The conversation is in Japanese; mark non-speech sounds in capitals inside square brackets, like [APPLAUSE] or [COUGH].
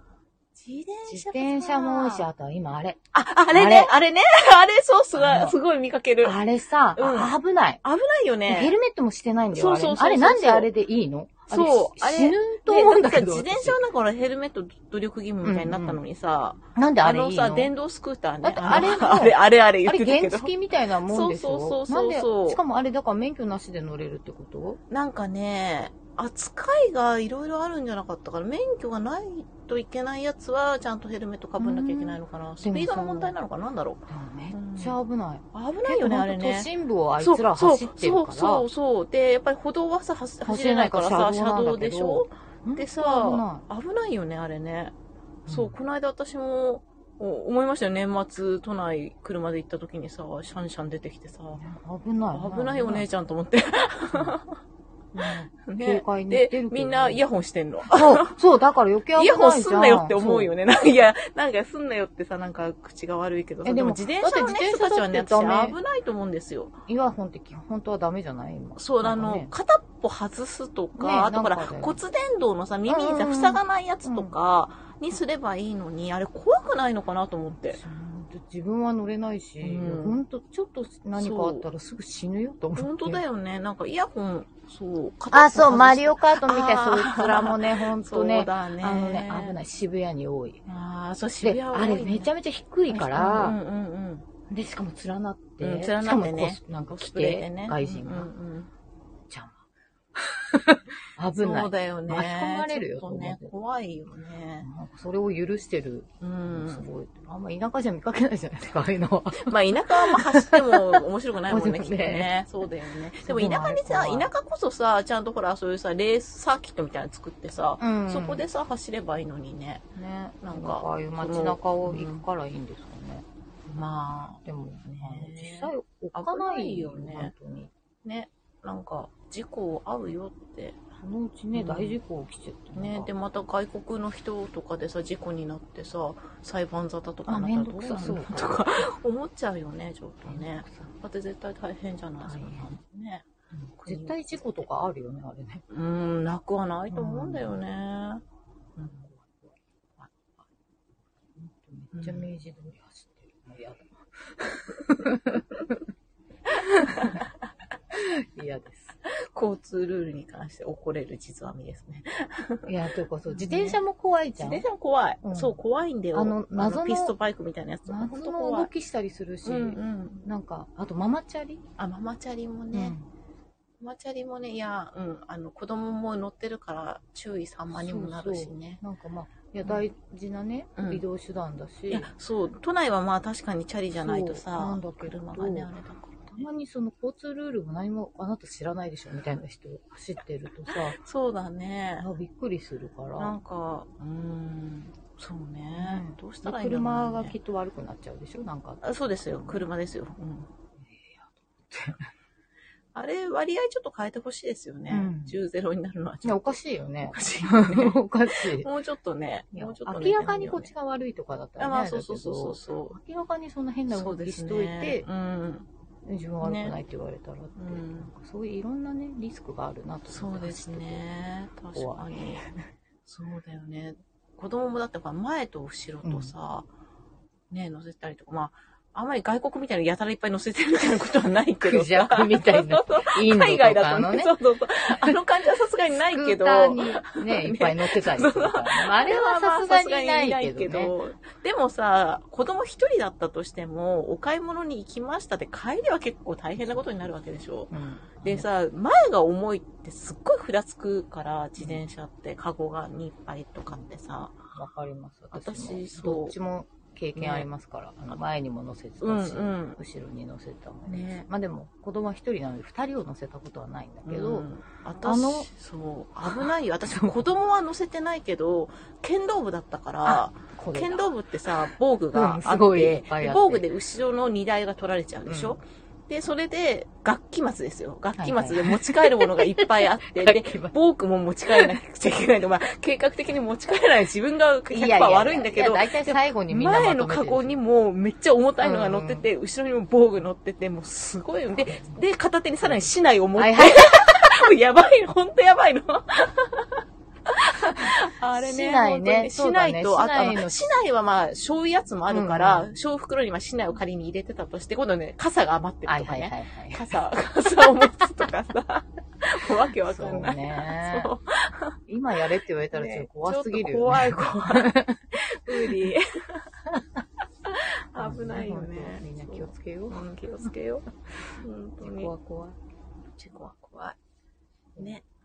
自転自車転車も多いし、あ、あとは今あれ。あれね、あれね、 [LAUGHS] あれ、そう、すごあい、のすごい見かける。危あれさ、うんあ危ない。ないよヘね。ルメットもしてないんだよ。そうあれそうそうそうあれなんであれでいいのあれそうしあれ死ぬと思うんだけでど。なんかさ自転車はなんかほらヘルメット努力義務みたいになったのにさ、私なんでああれのいいさ、の電動スクーターねだっ。てのあれも [LAUGHS] あれ、あれ、あれ言っあてれるけ原ど。付みたいなもんでしょそうそうなそんうでそう、しかもあれだから免許なしで乗れるってことなんかね、扱いがいろいろあるんじゃなかったから、免許がないといけないやつは、ちゃんとヘルメットかぶんなきゃいけないのかな。スピードの問題なのかなんだろう。でもめっちゃ危ない。危ないよね、あれ結構ほんとね都。心部をあいつら走ってるから。そうそうそうそう。で、やっぱり歩道はさ、走走れないからさ、走れ車ないから道でしょ本当でさ危な危ないよね、あれね。い。そう、この間私も、お思いましたよ。年末、都内、車で行った時にさ、シャンシャン出てきてさ、危ない。危ないよ、お [LAUGHS] 姉ちゃんと思って。ね警戒に行っでてるけど、みんなイヤホンしてんの。そう、そう、だから余計危なイいじゃヤん。ホンすんなよって思うよね。ね。なんかいや、なんかすんなよってさ、なんか口が悪いけどさ。えでもで自も転車の、ね、だって人自た転ち車だはってね、ダメ私危ないと思うんですよ。イヤホンって基本当はダメじゃない今。そう、あなんかのね、片っぽ外すとか、ねあとほら、なんかだよね骨伝導のさ、耳にうさ、んうん塞がないやつとかにすればいいのに、あれ怖くないのかなと思って。そう自分は乗れないし、うん本当ちょっと何かあったらすぐ死ぬよと思って。本当だよね。なんかイヤホン、そう、あ、そう、マリオオカートみたい、あそいーつらもね、ほんそとうね、だね。あのね、危ない。。渋谷に多い。ああ、そう、渋谷で、はあ多いね、れめちゃめちゃ低いかうら、んうんうん。で、しかも連なって、うんしか連もなってねコスなんかコ来スプレでて、ね。外人うんうがんうん邪魔。危ないそう。だよね。巻き込まれるよちょっとねと思って、怖いよね。なんかそれを許してる、うすん。ごい。あんま田舎じゃ見かけないじゃないですか、ああいうのは。まあ、田舎はまあ走っても面白くない [LAUGHS] もんね、面きっと白くねね。そうだよね。でもそうな田の舎にさ、怖い田舎こそさ、ちゃんとほら、そういうさ、レースサーキットみたいなの作ってさ、 [LAUGHS] うんそこでさ、走ればいいのにね。ね、ななんんかかああいう街中を行くからいいんですかね。までも、あのね実際置かないよ危ないよねね、本当に。あ、ね。なんか、事故合うよって。そのうちうね、ん大事故起きちゃって。ね。で、も、また外国の人とかでさ、事故になってさ、裁判沙汰とかあ、にめなんったどらくどうさなそんうだ。とか、思っちゃうよね、ちょっとね。だって絶対大変じゃないですか大変。ね。絶対事故とかあるよね、あれね。うん、なくはないと思うんだよね。めっちゃ明治通り走ってる。もうやだ。 [LAUGHS] 嫌です。交通ルールに関して怒れる実はみですね。いや、というかそう、自転車も怖いじ自ゃん転。車も怖い、うんそう、怖いんだよ。あの謎のピストバイクみたいなやつとか、ほん謎との怖動い。きしたりするしうん、うん。なんか、あとママチャリあ、ママチャリもね、ママチャリもね、いや、うん、あの、子供も乗ってるから注意散漫にもなるしね。なんかまあ、いや、うん大事なね、うん移動手段だし、いや、そう、都内はまあ確かにチャリじゃないとそうなさんだ、けど車がね、あれだから。たまにその交通ルールも何もあなた知らないでしょみたいな人走ってるとさ、 [LAUGHS] そうだね。あびっくりするから、なんか、うーん、そうね。うんどうしたでらいいんだろう、ね、車がきっと悪くなっちゃうでしょなんか。あそうですよ、車ですよ。うん、 [LAUGHS] あれ、割合ちょっと変えてほしいですよね。うん10-0になるのはちいや、ょっおかしいよとお [LAUGHS] ね。かしいよね。おかしい。 [LAUGHS] もうちょっとね、いやもうちょっと、ね、明らかにこっちね。が悪いとかだったらあね、まあ、れそだうけそどうそうそうそう。明らかにそんな変なそ動うできすしね。といて、うん。自分悪くないって言われたらって、うんなんかそういういろんなね、リスクがあるなとそうです。ね。確か怖に。そうだよね。子供もだってほら前と後ろとさ、ね、乗せたりとか、まあ、あんまり外国みたいにやたらいっぱい乗せてるみたいなことはないけどさ。クジャクみたいな [LAUGHS] そうそうインド海と外だかとのね、[LAUGHS] ね、そうそうそう。あの感じはさすがにないけど。スクーターにね、いっぱい乗ってたりとか。ああれはさすがにないけど、ね。でもさ、子供一人だったとしても、お買い物に行きましたって帰りは結構大変なことになるわけでしょ。うんで、さ、前が重いってすっごいふらつくから、自転車って、カゴが2杯とかってさ。わかります。も私そうどっちも経験ありますから、あの前にも乗せてたし、うんうん。後ろに乗せたもんねまあでも、子供は一人なので二人を乗せたことはないんだけうど、んあ私のそう危ないよ私子供は乗せてないけど剣道部だったからこれが剣道部ってさ防具があって,、うんすごいいっぱいあって防具で後ろの荷台が取られちゃうでしょ、でそれで楽器末ですよ楽器末で持ち帰るものがいっぱいあって、楽器で末防具も持ち帰らなくちゃいけないと、まあ、計画的に持ち帰らない自分がい100%悪いんだけど大体最後にみんな前のカゴにもめっちゃ重たいのが乗ってて、後ろにも防具乗ってて、もうすごい。で、で、片手にさらに市内を持っはて、いはい。やばい、ほんとやばいの。 [LAUGHS] あれね。市内ね本当にそ市うだね内と、あとあ市内の、の市内はまあ、小うやつもあるから、うん小袋にまあ市内を仮に入れてたとして、今度ね、傘が余ってるはいとかはいはいね。はい。傘、傘を持つとかさ、 [LAUGHS] もうわけわかそうんない。ね。そう今やれって言われたらちょっと怖すぎるよねちね。ょっと怖い怖い。無 [LAUGHS] 理。危ないよね。みんな気をつけよう。うん気をつけよう。本当に。怖い怖い。事故は怖い。ね。